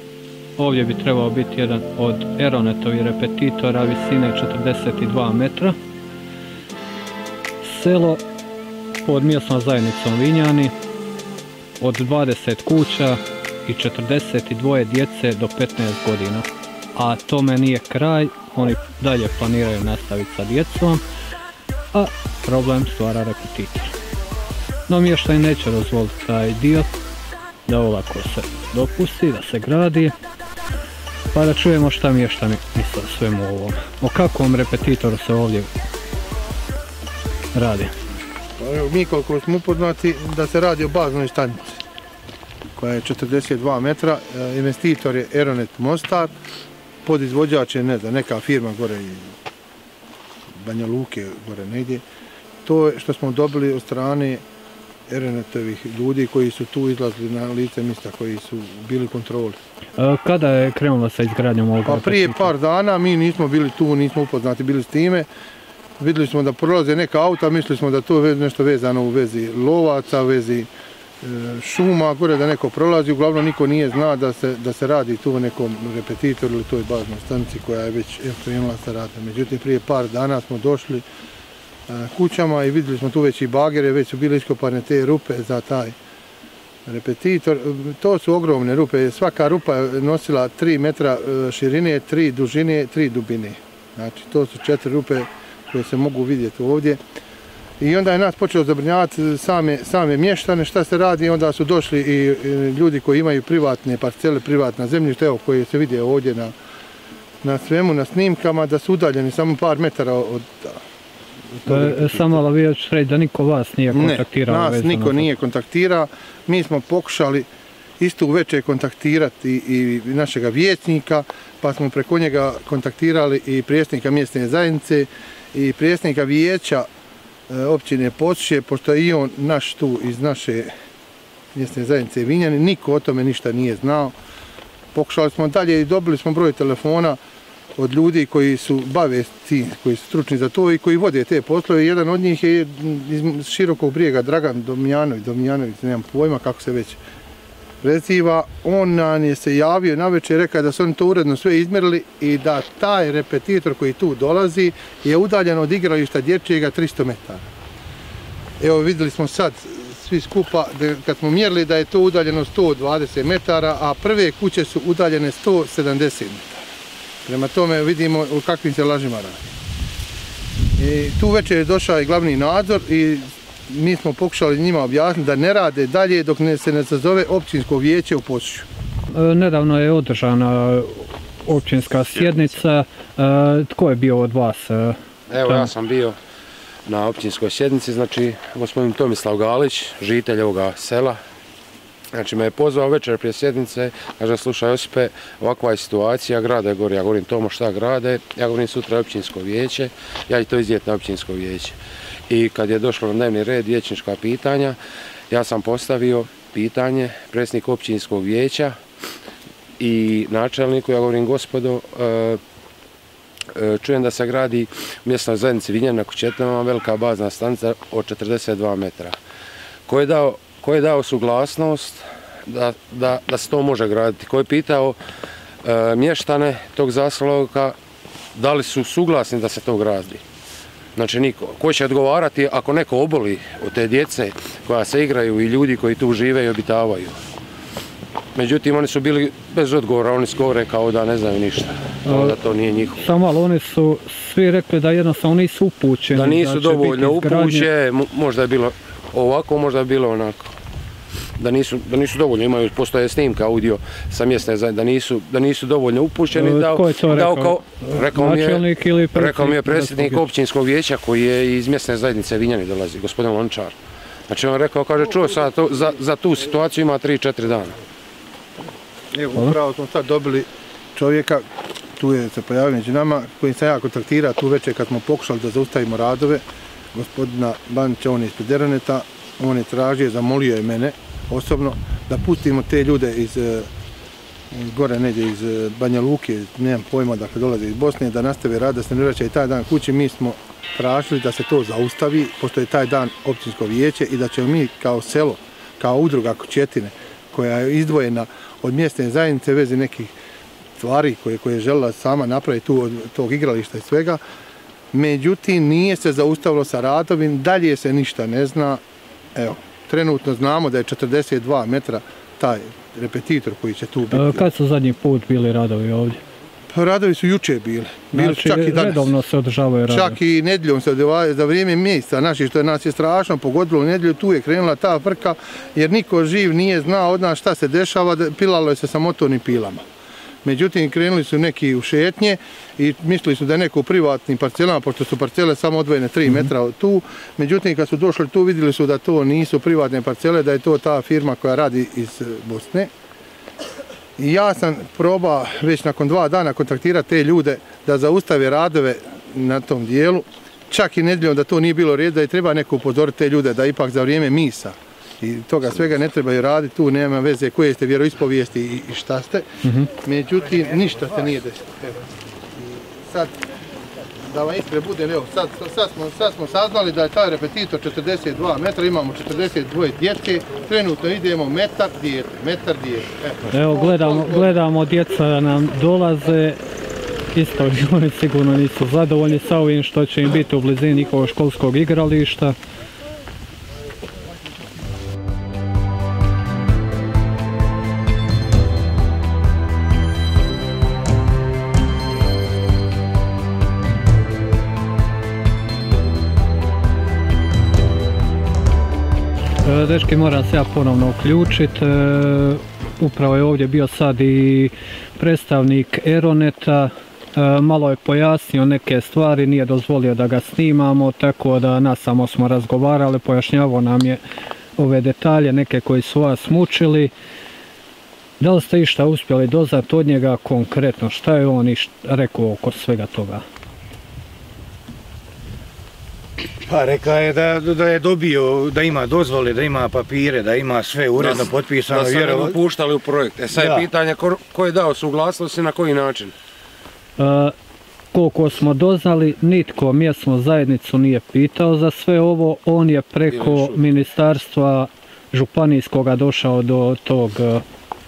Ovdje bi trebao biti jedan od Eronetovih repetitora visine 42 metra. Selo pod mjesnom zajednicom Vinjani od 20 kuća i 42 djece do 15 godina. A tome nije kraj, oni dalje planiraju nastaviti sa djecom, a problem stvara repetitor. No mi je što i neće dozvoliti taj dio da ovako se dopusti, da se gradi, pa da čujemo šta mještani misle o svemu ovom. O kakvom repetitoru se ovdje radi? Pa evo, mi koliko smo upoznati da se radi o baznoj stanici koja je 42 metra, e, investitor je Aeronet Mostar, podizvođač je ne znam, neka firma gore iz Banja Luke, gore negdje. To je što smo dobili od strane Aeronetovih ljudi koji su tu izlazili na lice mista, koji su bili kontroli. E, Kada je krenulo sa izgradnjom ovog Pa prije par dana mi nismo bili tu, nismo upoznati bili s time. Vidjeli smo da prolaze neka auta, mislili smo da to je nešto vezano u vezi lovaca, u vezi e, šuma, gore da neko prolazi, uglavnom niko nije zna da se, da se radi tu o nekom repetitoru ili toj baznoj stanici koja je već krenula sa radom. Međutim, prije par dana smo došli E, kućama i vidjeli smo tu već i bagere, već su bile iskopane te rupe za taj repetitor. E, to su ogromne rupe, svaka rupa je nosila 3 metra e, širine, 3 dužine, 3 dubine. Znači, to su četiri rupe koje se mogu vidjeti ovdje. I onda je nas počeo zabrinjavati same, same mještane šta se radi, onda su došli i ljudi koji imaju privatne parcele, privatna zemljišta, evo koje se vide ovdje na, na svemu, na snimkama, da su udaljeni samo par metara od, Samo malo vi hoćete reći da niko vas nije ne, kontaktirao nas vezano niko nije kontaktira. Mi smo pokušali isto uveče kontaktirati i našega vijećnika, pa smo preko njega kontaktirali i prijesnika mjesne zajednice i prijesnika vijeća e, općine Podšće, pošto je i on naš tu iz naše mjesne zajednice Vinjani, niko o tome ništa nije znao. Pokušali smo dalje i dobili smo broj telefona od ljudi koji su bave tim, koji su stručni za to i koji vode te poslove. Jedan od njih je iz širokog brijega Dragan Domjanović, Domjanović, nemam pojma kako se već preziva. On nam je se javio na večer i rekao da su oni to uredno sve izmjerili i da taj repetitor koji tu dolazi je udaljen od igrališta dječjega 300 metara. Evo vidjeli smo sad svi skupa da kad smo mjerili da je to udaljeno 120 metara, a prve kuće su udaljene 170 metara. Prema tome vidimo o kakvim se lažima radi. I tu večer je došao i glavni nadzor i mi smo pokušali njima objasniti da ne rade dalje dok ne se ne sazove općinsko vijeće u Posušju. E, Nedavno je održana općinska sjednica. E, Tko je bio od vas? e, Evo ja sam bio na općinskoj sjednici, znači gospodin Tomislav Galić, žitelj ovoga sela, Znači me je pozvao večer prije sjednice, kaže slušaj Josipe, ovakva je situacija, grade gore, ja govorim Tomo šta grade, ja govorim sutra je općinsko vijeće, ja ću to izdjeti na općinsko vijeće. I kad je došlo na dnevni red vijećnička pitanja, ja sam postavio pitanje predsjedniku općinskog vijeća i načelniku, ja govorim gospodo, e, e čujem da se gradi u mjesnoj zajednici Vinjana Kućetinama velika bazna stanica od 42 metra. Ko je dao, ko je dao suglasnost da, da, da se to može graditi? Ko je pitao e, mještane tog zasloga da li su suglasni da se to gradi? Znači niko. Ko će odgovarati ako neko oboli od te djece koja se igraju i ljudi koji tu žive i obitavaju? Međutim, oni su bili bez odgovora, oni su govore kao da ne znaju ništa, kao da to nije njihovo. Samo malo, oni su svi rekli da jednostavno nisu upućeni. da nisu će dovoljno upuće, mo- možda je bilo ovako, možda je bilo onako. Da nisu, da nisu dovoljno, imaju, postoje snimka audio sa mjesne zajednice, da nisu, da nisu dovoljno upućeni. E, Da, tko je to da rekao? kao- rekao mi je, Načelnik ili rekao mi je predsjednik predsjednik općinskog vijeća koji je iz mjesne zajednice Vinjani dolazi, gospodin Lončar. Znači on je rekao, kaže, čuo sad, to, za, za tu situaciju ima 3-4 dana. Evo, upravo smo sad dobili čovjeka, tu je se pojavio među nama, koji sam ja kontaktira tu večer kad smo pokušali da zaustavimo radove, gospodina Banića, on je ispred Eroneta, on je tražio, zamolio je mene osobno da pustimo te ljude iz eh, gore negdje iz eh, Banja Luke, nemam pojma dakle dolaze iz Bosne, da nastave rad, da se ne vraćaju taj dan kući, mi smo tražili da se to zaustavi, pošto je taj dan općinsko vijeće i da ćemo mi kao selo kao udruga Kućetine, koja je izdvojena od mjesne zajednice vezi nekih stvari koje, koje je željela sama napraviti tu od tog igrališta i svega. Međutim, nije se zaustavilo sa radovim, dalje se ništa ne zna. Evo, trenutno znamo da je 42 metra taj repetitor koji će tu biti. E, Kad su zadnji put bili radovi ovdje? Pa Radovi su juče bili. Bili su Znači, čak i danas. redovno se održavaju radovi. Čak i nedjeljom se odvijaju za vrijeme mjeseca, znači što je nas je strašno pogodilo u nedjelju, tu je krenula ta frka, jer niko živ nije znao od nas šta se dešava, pilalo je se sa motornim pilama. Međutim, krenuli su neki u šetnje i mislili su da je neko u privatnim parcelama, pošto su parcele samo odvojene 3 metra od tu. Međutim, kad su došli tu, vidjeli su da to nisu privatne parcele, da je to ta firma koja radi iz eh, Bosne. I ja sam probao već nakon dva dana kontaktirati te ljude da zaustave radove na tom dijelu. Čak i nedjeljom da to nije bilo red, da je treba neko upozoriti te ljude da ipak za vrijeme misa i toga svega ne trebaju raditi, tu nema veze koje ste vjeroispovijesti i, šta ste. Međutim, ništa se nije desilo. Evo. I sad, da vam ispred bude, evo, sad, sad, smo, sad smo saznali da je taj repetitor 42 metra, imamo 42 djetke, trenutno idemo metar dijete, metar dijete. Evo, Evo gledamo, gledamo djeca nam dolaze, isto oni sigurno nisu zadovoljni sa ovim što će im biti u blizini njihovog školskog igrališta. Dečki, moram se ja ponovno uključiti. E, upravo je ovdje bio sad i predstavnik Eroneta. E, malo je pojasnio neke stvari, nije dozvolio da ga snimamo, tako da nas samo smo razgovarali, pojašnjavao nam je ove detalje, neke koji su vas mučili. Da li ste išta uspjeli doznati od njega konkretno? Šta je on iš- rekao oko svega toga? Pa reka je da, da je dobio, da ima dozvole, da ima papire, da ima sve uredno Da- potpisano. Da se ne upuštali u projekt. E sad je Da. pitanje ko, ko je dao suglasnost i na koji način. E, koliko smo doznali, nitko mjesnu zajednicu nije pitao za sve ovo, on je preko ministarstva županijskoga došao do tog e,